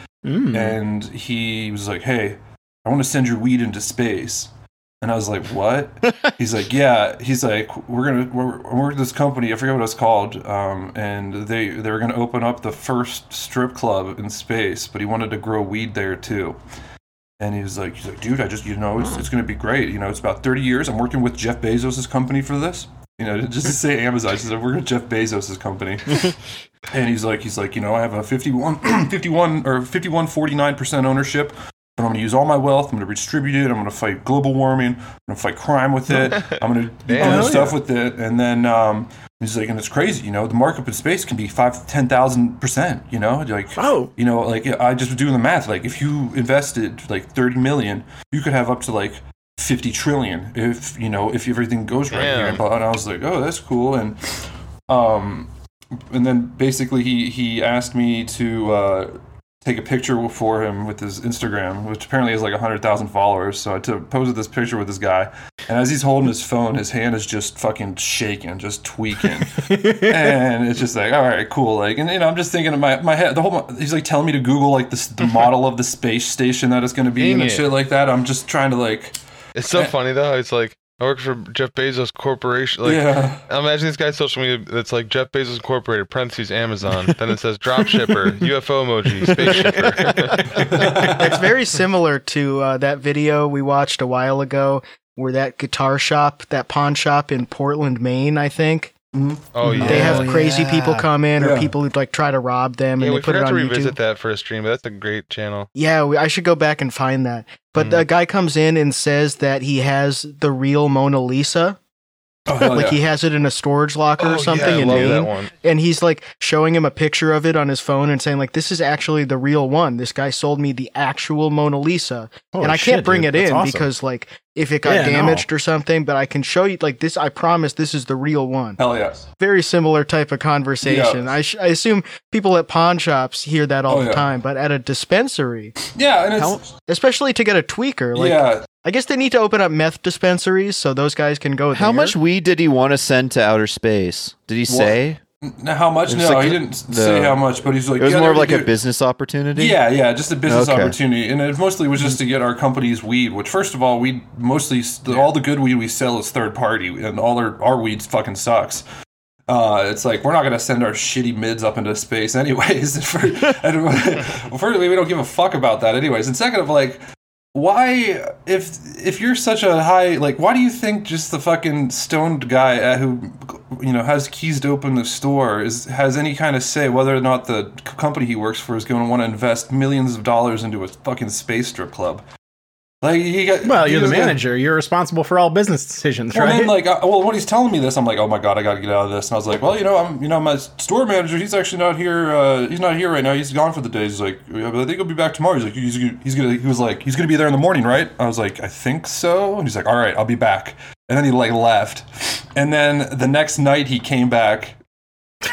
Mm. and he was like, "Hey, I want to send your weed into space." And I was like, "What?" He's like, "Yeah." He's like, "We're gonna we're, we're this company. I forget what it's called. Um, and they they were gonna open up the first strip club in space, but he wanted to grow weed there too." And he was like, "He's like, dude, I just you know it's, it's gonna be great. You know, it's about thirty years. I'm working with Jeff Bezos' company for this. You know, just to say Amazon. He said, we're with Jeff Bezos' company." and he's like, he's like, you know, I have a 51, 51 or 51, 49 percent ownership. But I'm going to use all my wealth. I'm going to redistribute it. I'm going to fight global warming. I'm going to fight crime with it. I'm going to do other stuff with it. And then um, he's like, and it's crazy, you know, the markup in space can be five, ten thousand percent. You know, like Oh. you know, like I just was doing the math. Like if you invested like 30 million, you could have up to like 50 trillion if you know if everything goes right here. Damn. And I was like, oh, that's cool. And um, and then basically he he asked me to uh, take a picture for him with his Instagram, which apparently has like hundred thousand followers. So I took posted this picture with this guy, and as he's holding his phone, his hand is just fucking shaking, just tweaking, and it's just like, all right, cool. Like, and you know, I'm just thinking in my my head, the whole he's like telling me to Google like this the model of the space station that it's going to be Dang and it. shit like that. I'm just trying to like, It's so Eh. funny though. It's like I work for Jeff Bezos Corporation. Like, yeah. imagine this guy's social media that's like Jeff Bezos Incorporated, parentheses Amazon. then it says drop shipper, UFO emoji, space shipper. it's very similar to uh, that video we watched a while ago where that guitar shop, that pawn shop in Portland, Maine, I think. Oh yeah. They have Oh, crazy yeah. people come in or Yeah. people who like try to rob them Yeah, and we they put it forgot to revisit YouTube. that for a stream, but that's a great channel. Yeah, we, I should go back and find that. But Mm. the guy comes in and says that he has the real Mona Lisa. Oh, like yeah. he has it in a storage locker Oh, or something yeah, I love Maine. that one. and he's like showing him a picture of it on his phone and saying like this is actually the real one this guy sold me the actual mona lisa Holy and i can't bring dude. it That's in awesome. because like if it got Yeah, no. damaged or something but i can show you like this i promise this is the real one Hell yes. very similar type of conversation Yeah. I, sh- I assume people at pawn shops hear that all Oh, the yeah. time but at a dispensary Yeah, and it's How- especially to get a tweaker like yeah. i guess they need to open up meth dispensaries so those guys can go How there. much weed did he want to send to outer space? Did he say? How much? No, like he didn't the- say how much, but he's like, It was yeah, more of like a business opportunity. Yeah, yeah, just a business Okay. opportunity, and it mostly was just to get our company's weed. Which, first of all, we mostly all the good weed we sell is third party, and all our our weed fucking sucks. Uh, it's like we're not gonna send our shitty mids up into space anyways. and for, and, well, firstly, we don't give a fuck about that anyways. And second of like, why if if you're such a high like why do you think just the fucking stoned guy uh, who you know has keys to open the store is has any kind of say whether or not the company he works for is going to want to invest millions of dollars into a fucking space strip club like he got Well, he you're the manager. You're responsible for all business decisions, well, right? then, like, uh, well, when he's telling me this, I'm like, oh my god, I got to get out of this. And I was like, well, you know, I'm, you know, my store manager, he's actually not here. Uh, he's not here right now. He's gone for the day. He's like, yeah, but I think he'll be back tomorrow. He's like, he's, gonna- he's gonna, he was like, he's gonna be there in the morning, right? I was like, I think so. And he's like, all right, I'll be back. And then he like left. And then the next night he came back.